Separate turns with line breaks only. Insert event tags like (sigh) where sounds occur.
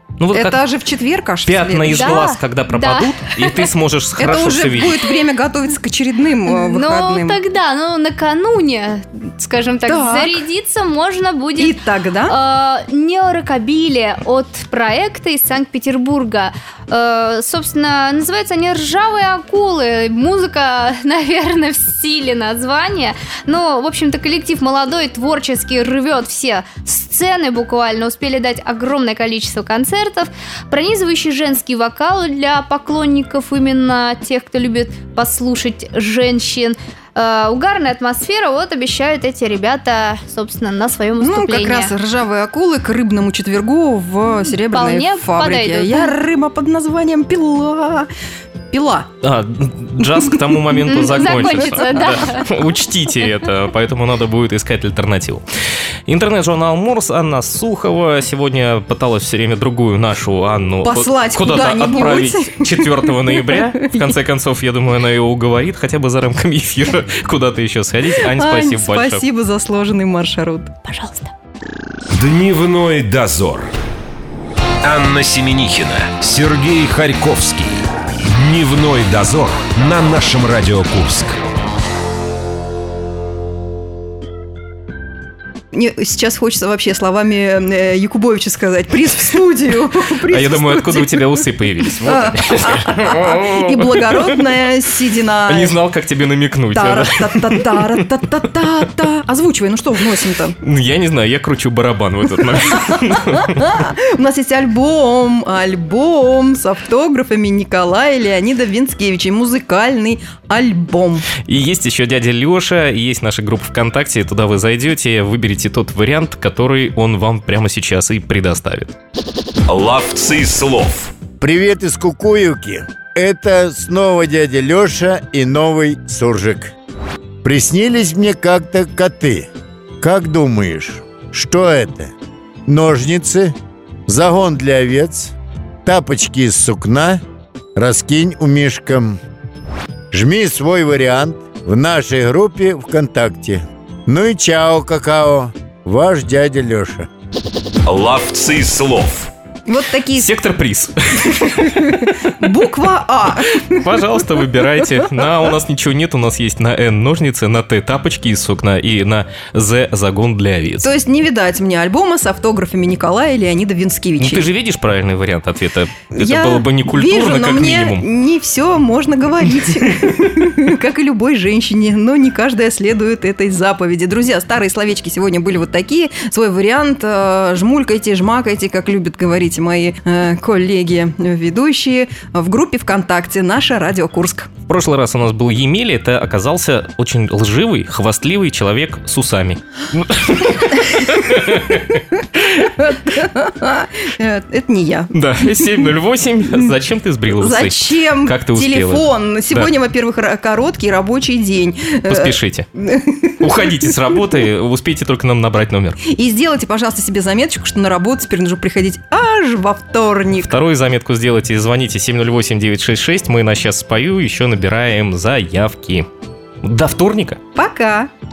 Ну вот как
Это же в четверг аж.
пятна из
следующий.
Да,
глаз, когда пропадут, и ты сможешь
Это
хорошо
уже
все видеть.
будет время готовиться к очередным э,
Ну,
выходным.
тогда, ну, накануне, скажем так,
Так.
зарядиться можно будет
И тогда...
Э, Неорокобили от проекта из Санкт-Петербурга. Э, собственно, называются они «Ржавые акулы». Музыка, (laughs) наверное, в стиле названия. Но, в общем-то, коллектив молодой, творческий, рвет все сцены буквально. Успели дать огромное количество концертов. Пронизывающий женский вокал для поклонников, именно тех, кто любит послушать женщин. Э, угарная атмосфера, вот обещают эти ребята, собственно, на своем
Ну,
выступлении.
как раз ржавые акулы к рыбному четвергу в серебряной
Вполне
фабрике.
подойдут.
Я рыба под названием пила. Пила.
А, джаз к тому моменту
М,
закончится.
закончится, да.
Да. Учтите это, поэтому надо будет искать альтернативу. Интернет-журнал Морс, Анна Сухова сегодня пыталась все время другую нашу Анну
Послать
вот куда-то
куда-нибудь.
отправить 4 ноября. В конце концов, я думаю, она ее уговорит хотя бы за рамками эфира куда-то еще сходить. Ань,
Ань,
спасибо большое.
спасибо за сложенный маршрут.
Пожалуйста.
Дневной дозор. Анна Семенихина, Сергей Харьковский. Дневной дозор на нашем Радио Курск.
Мне сейчас хочется вообще словами э, Якубовича сказать. Приз в студию. Приз
(laughs) А я
в
думаю, откуда у
студию.
тебя усы появились? Вот
А, И благородная седина.
(laughs) Не знал, как тебе намекнуть.
Тара-та-та-тара-та-та-та. Озвучивай, ну что вносим-то?
Ну, Я не знаю, я кручу барабан в этот момент.
А, (laughs) У нас есть альбом, альбом с автографами Николая и Леонида Винскевича. Музыкальный альбом.
И есть еще дядя Леша, и есть наша группа ВКонтакте, туда вы зайдете, выберите тот вариант, который он вам прямо сейчас и предоставит.
Ловцы слов.
Привет из Кукуевки. Это снова дядя Леша и новый суржик. Приснились мне как-то коты. Как думаешь, что это? Ножницы, загон для овец, тапочки из сукна, раскинь у мишкам. Жми свой вариант в нашей группе ВКонтакте. Ну и чао, какао, ваш дядя Леша.
Ловцы слов.
Вот такие
Сектор приз. (laughs)
буква А.
Пожалуйста, выбирайте. На у нас ничего нет, у нас есть на Н ножницы, на Т тапочки из сукна и на З загон для овец.
То есть не видать мне альбома с автографами Николая и Леонида
Ну,
Винскевича.
ты же видишь правильный вариант ответа. Это
Я
было бы не
вижу,
культурно,
но
как
мне
минимум.
не все можно говорить, (laughs) как и любой женщине, но не каждая следует этой заповеди. Друзья, старые словечки сегодня были вот такие. Свой вариант э, жмулькайте, жмакайте, как любят говорить мои э, коллеги ведущие в группе ВКонтакте «Наша Радио Курск». (laughs)
В прошлый раз у нас был Емеля, это оказался очень лживый, хвастливый человек с усами.
Э, Это не я.
(laughs) Да, 708. Зачем ты сбрил усы?
Зачем
Как ты успела?
телефон? Сегодня, во-первых, ра- короткий рабочий день. Э,
Поспешите. Уходите с работы, успейте только нам набрать номер.
И сделайте, пожалуйста, себе заметочку, что на работу теперь нужно приходить аж во вторник.
Вторую заметку сделайте и звоните 708-966. Мы на сейчас спою, еще набираем заявки. До вторника.
Пока!